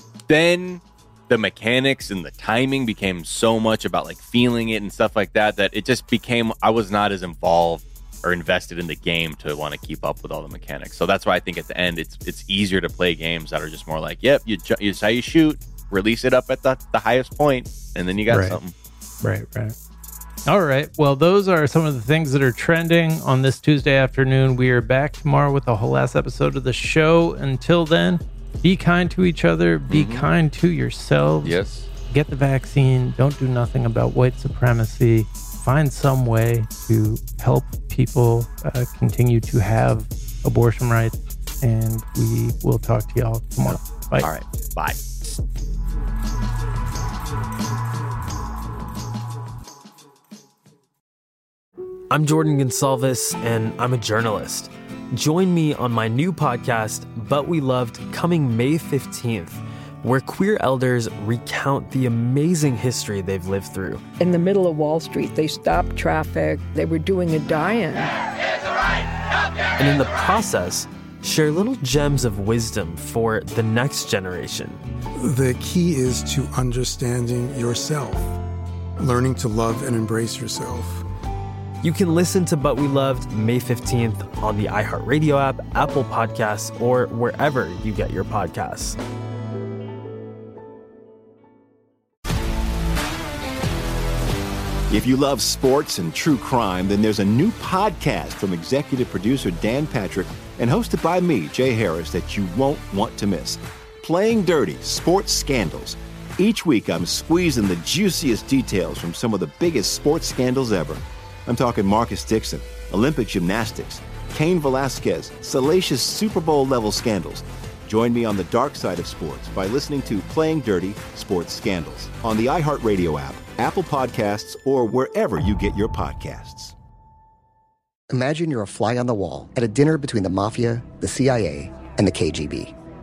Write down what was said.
Then the mechanics and the timing became so much about like feeling it and stuff like that that it just became I was not as involved or invested in the game to want to keep up with all the mechanics. So that's why I think at the end it's it's easier to play games that are just more like, yep, you ju- it's how you shoot, release it up at the, the highest point, and then you got Right. something. Right, right. All right. Well, those are some of the things that are trending on this Tuesday afternoon. We are back tomorrow with the whole last episode of the show. Until then, be kind to each other, be kind to yourselves. Yes. Get the vaccine. Don't do nothing about white supremacy. Find some way to help people uh, continue to have abortion rights. And we will talk to y'all tomorrow. Bye. All right. Bye. I'm Jordan Gonsalves, and I'm a journalist. Join me on my new podcast, But We Loved, coming May 15th, where queer elders recount the amazing history they've lived through. In the middle of Wall Street, they stopped traffic. They were doing a die-in. And in the process, share little gems of wisdom for the next generation. The key is to understanding yourself, learning to love and embrace yourself. You can listen to But We Loved May 15th on the iHeartRadio app, Apple Podcasts, or wherever you get your podcasts. If you love sports and true crime, then there's a new podcast from executive producer Dan Patrick and hosted by me, Jay Harris, that you won't want to miss. Playing Dirty Sports Scandals. Each week, I'm squeezing the juiciest details from some of the biggest sports scandals ever. I'm talking Marcus Dixon, Olympic gymnastics, Cain Velasquez, salacious Super Bowl level scandals. Join me on the dark side of sports by listening to Playing Dirty Sports Scandals on the iHeartRadio app, Apple Podcasts, or wherever you get your podcasts. Imagine you're a fly on the wall at a dinner between the mafia, the CIA, and the KGB.